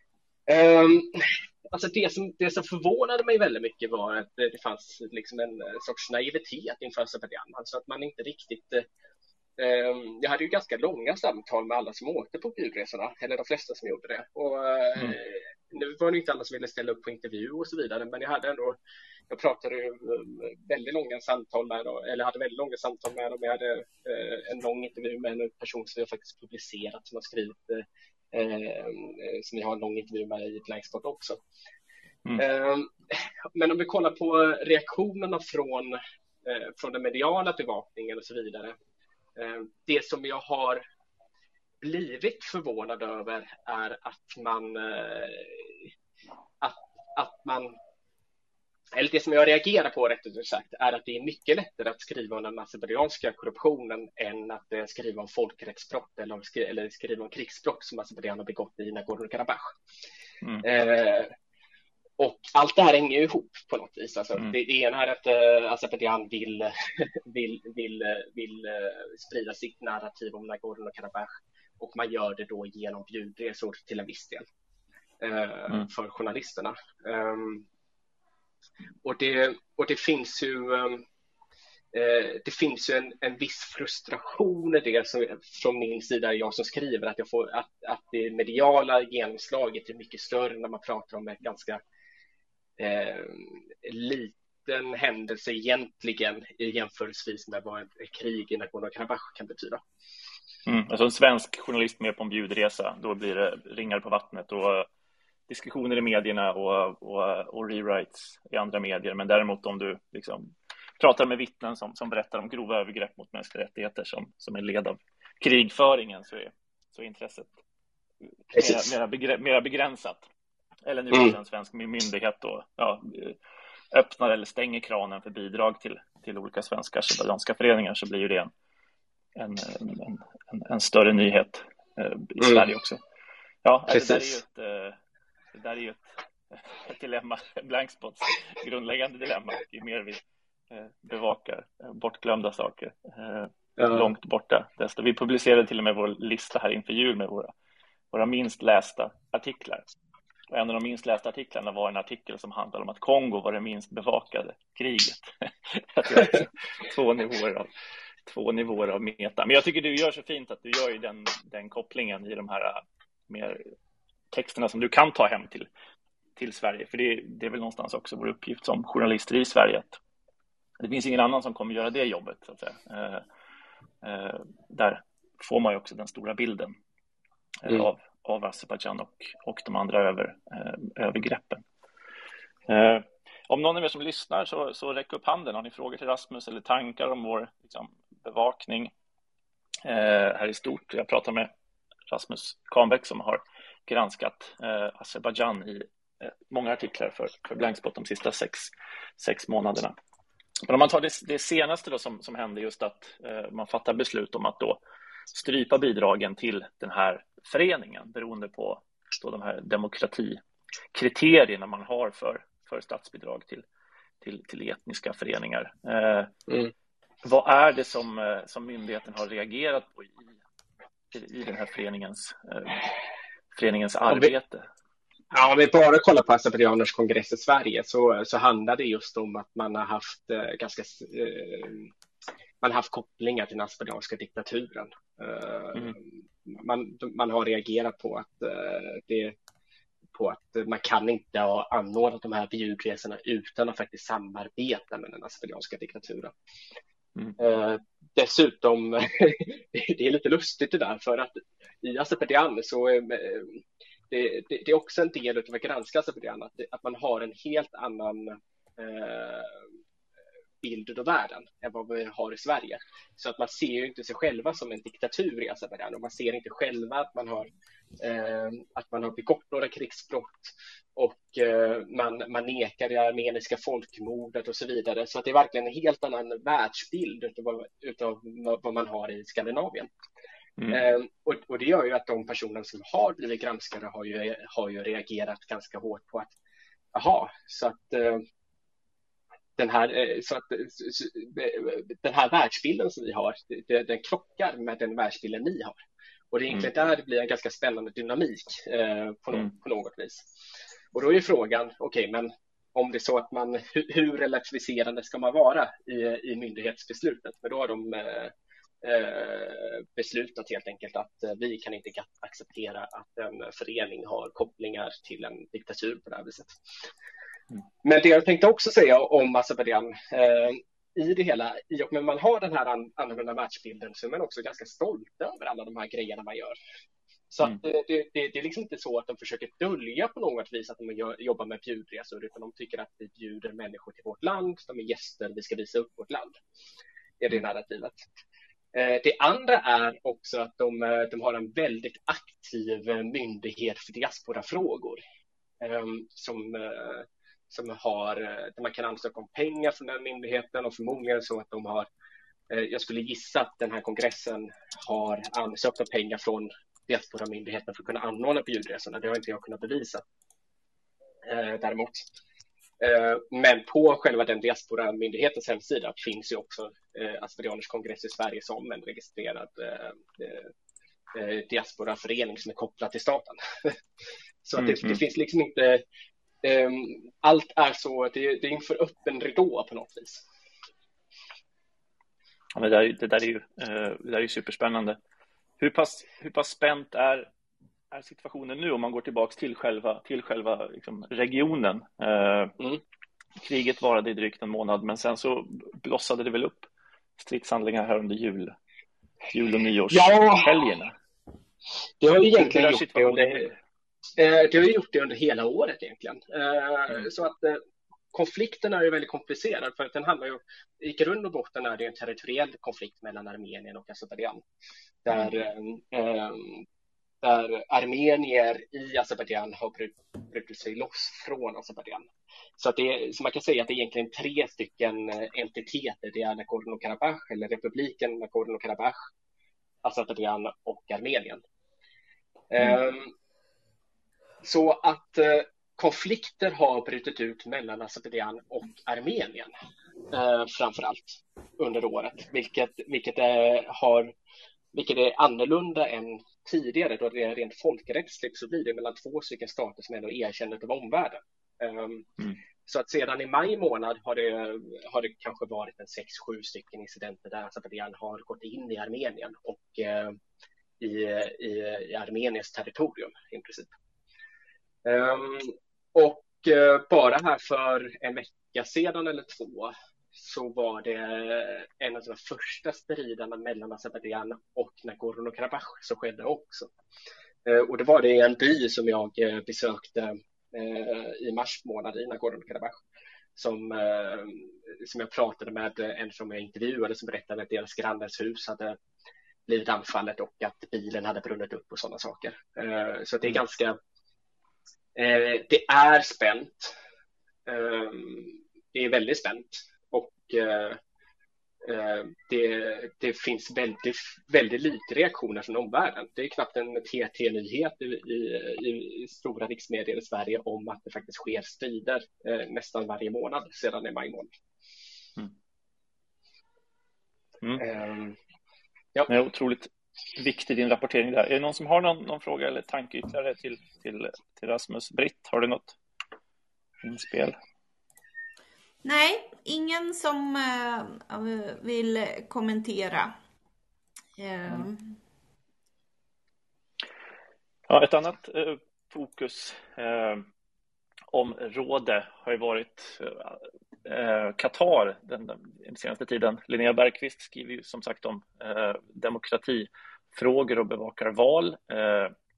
Um, alltså det, som, det som förvånade mig väldigt mycket var att det fanns liksom en eh, sorts naivitet inför Azerbajdzjan. Alltså att man inte riktigt um, jag hade ju ganska långa samtal med alla som åkte på bjudresorna, eller de flesta som gjorde det. Och, mm. uh, nu var det inte alla som ville ställa upp på intervju och så vidare, men jag hade ändå jag pratade eh, väldigt långa samtal med dem, eller hade väldigt långa samtal med dem. Jag hade eh, en lång intervju med en person som jag faktiskt publicerat som har skrivit, eh, som jag har en lång intervju med i Blanksport också. Mm. Men om vi kollar på reaktionerna från, från den mediala bevakningen och så vidare. Det som jag har blivit förvånad över är att man att, att man eller det som jag reagerar på rätt ut sagt, är att det är mycket lättare att skriva om den azerbajdzjanska korruptionen än att eh, skriva om folkrättsbrott eller skriva om krigsbrott som Azerbajdzjan har begått i Nagorno-Karabach. Mm. Eh, och allt det här hänger ju ihop på något vis. Alltså, mm. det, det ena är att eh, Azerbajdzjan vill, vill, vill, vill eh, sprida sitt narrativ om Nagorno-Karabach och man gör det då genom bjudresor till en viss del eh, mm. för journalisterna. Um, och det, och det finns ju um, det finns ju en, en viss frustration i det som, från min sida, jag som skriver, att, jag får, att, att det mediala genomslaget är mycket större när man pratar om ett ganska eh, liten händelse egentligen jämförelsevis med vad ett krig i Nagorno-Karabach kan betyda. Mm, alltså en svensk journalist med på en bjudresa, då blir det ringar på vattnet och diskussioner i medierna och, och, och rewrites i andra medier. Men däremot om du liksom pratar med vittnen som, som berättar om grova övergrepp mot mänskliga rättigheter som, som är led av krigföringen så är, så är intresset mera, mera begränsat. Eller nu mm. en svensk myndighet då ja, öppnar eller stänger kranen för bidrag till, till olika svenska azerbajdzjanska föreningar så blir ju det en, en, en, en, en större nyhet eh, i mm. Sverige också. Ja, det där är ju ett, eh, det där är ju ett, ett dilemma, Blankspots grundläggande dilemma. Ju mer vi eh, bevakar bortglömda saker ja. långt borta, desto vi publicerade till och med vår lista här inför jul med våra, våra minst lästa artiklar. Och en av de minst lästa artiklarna var en artikel som handlade om att Kongo var det minst bevakade kriget. två, nivåer av, två nivåer av meta. Men jag tycker du gör så fint att du gör ju den, den kopplingen i de här äh, mer texterna som du kan ta hem till, till Sverige. För det, det är väl någonstans också vår uppgift som journalister i Sverige att det finns ingen annan som kommer göra det jobbet. Så att säga. Eh, eh, där får man ju också den stora bilden eh, mm. av, av Azerbajdzjan och, och de andra över, eh, övergreppen. Eh, om någon av er som lyssnar så, så räck upp handen. Har ni frågor till Rasmus eller tankar om vår liksom, bevakning eh, här i stort? Jag pratar med Rasmus Kahnbäck som har granskat eh, Azerbajdzjan i eh, många artiklar för, för Blankspot de sista sex, sex månaderna. Men om man tar det, det senaste då som, som hände just att eh, man fattar beslut om att då strypa bidragen till den här föreningen beroende på då de här demokratikriterierna man har för, för statsbidrag till, till, till etniska föreningar. Eh, mm. Vad är det som, eh, som myndigheten har reagerat på i, i, i den här föreningens, eh, föreningens arbete? Ja, om vi bara kollar på Azerbajdzjaners kongress i Sverige så, så handlar det just om att man har haft eh, ganska eh, man har haft kopplingar till den azerbajdzjanska diktaturen. Eh, mm. Man, man har reagerat på att eh, det på att man kan inte ha anordnat de här bjudresorna utan att faktiskt samarbeta med den azerbajdzjanska diktaturen. Mm. Eh, dessutom, det är lite lustigt det där för att i Azerbajdzjan så eh, det, det, det, är också en del av att granska Azerbajdzjan att, att man har en helt annan eh, bild av världen än vad vi har i Sverige. Så att man ser ju inte sig själva som en diktatur i Azerbajdzjan och man ser inte själva att man har, eh, att man har begått några krigsbrott och eh, man, man nekar det armeniska folkmordet och så vidare. Så att det är verkligen en helt annan världsbild utav, utav vad man har i Skandinavien. Mm. Eh, och, och, det gör ju att de personer som har blivit granskade har ju, har ju reagerat ganska hårt på att jaha, så att eh, den här, eh, så att, den här världsbilden som vi har, den krockar med den världsbilden ni har. Och det är egentligen mm. där det blir en ganska spännande dynamik eh, på, no mm. på, något vis. Och då är frågan, okej, okay, men om det är så att man, hur, hur relativiserande ska man vara i, i myndighetsbeslutet? För då har de eh, eh beslutat helt enkelt att eh, vi kan inte acceptera att en förening har kopplingar till en diktatur på det här viset. Men det jag tänkte också säga om Azerbajdzjan eh, i det hela, i och med att man har den här an annorlunda matchbilden så är man också ganska stolt över alla de här grejerna man gör. Så mm. eh, det, det, det, är liksom inte så att de försöker dölja på något vis att de gör, jobbar med bjudresor, utan de tycker att vi bjuder människor till vårt land, de är gäster, vi ska visa upp vårt land. Det är det narrativet. Eh, det andra är också att de, eh, de har en väldigt aktiv myndighet för diasporafrågor. Ehm, som som har, eh, där man kan ansöka om pengar från den myndigheten och förmodligen så att de har, eh, jag skulle gissa att den här kongressen har ansökt om pengar från diasporamyndigheten för att kunna anordna bjudresorna. Det har inte jag kunnat bevisa eh, däremot. Men på själva den diasporamyndighetens hemsida finns ju också Asperianers kongress i Sverige som en registrerad diasporaförening som är kopplad till staten. Så att det, det, mm-hmm. finns liksom inte allt är så, det, det är inför öppen ridå på något vis. Ja, det, där, det, där är ju, eh, det där är ju superspännande. Hur pass, hur pass spänt är, är situationen nu om man går tillbaks till själva, till själva liksom, regionen? Eh, mm. Kriget varade i drygt en månad, men sen så blossade det väl upp stridshandlingar här under jul, jul och nyårshelgerna? Ja, det har ju egentligen gjort det. det har gjort det under hela året egentligen. Mm. Så att konflikten är ju väldigt komplicerad för att den handlar ju, i grund och botten är det en territoriell konflikt mellan Armenien och Azerbajdzjan. Där, mm. eh, där armenier i Azerbajdzjan har brutit sig loss från Azerbajdzjan. Så, att det, så man kan säga att det är egentligen tre stycken eh, entiteter. Det är Nagorno-Karabach eller republiken Nagorno-Karabach, Azerbajdzjan och Armenien. Mm. Um, så att uh, konflikter har brutit ut mellan Azerbajdzjan och Armenien uh, framför allt under året, vilket, vilket, är, har, vilket är annorlunda än tidigare då det är rent folkrättsligt så blir det mellan två stycken stater som ändå erkänner av omvärlden. Um, mm. Så att sedan i maj månad har det, har det kanske varit en sex, sju stycken incidenter där Azerbajdzjan har gått in i Armenien och eh, i, i, i Armeniens territorium i princip. Um, och eh, bara här för en vecka sedan eller två så var det en av de första striderna mellan Azerbajdzjan och Nagorno-Karabach som skedde också. Eh, och det var det i en by som jag eh, besökte i mars månad i Nagorno-Karabach som, som jag pratade med en som jag intervjuade som berättade att deras grannens hus hade blivit anfallet och att bilen hade brunnit upp och sådana saker. Så det är mm. Ganska, det är spänt. Det är väldigt spänt och Eh, det, det, finns väldigt, väldigt lite reaktioner från omvärlden. Det är knappt en TT-nyhet i, i, i, stora riksmedier i Sverige om att det faktiskt sker strider eh, nästan varje månad sedan i maj månad. Mm. Mm. Eh, ja. Det är otroligt viktig din rapportering där. Är det någon som har någon, någon fråga eller tanke ytterligare till, till, till Rasmus? Britt, har du något inspel? Nej, ingen som äh, vill kommentera. Mm. Ja, ett annat äh, fokus område har ju varit Eh, Qatar den, den, senaste tiden. Linnea Bergqvist skriver ju som sagt om eh, demokratifrågor och bevakar val. Eh,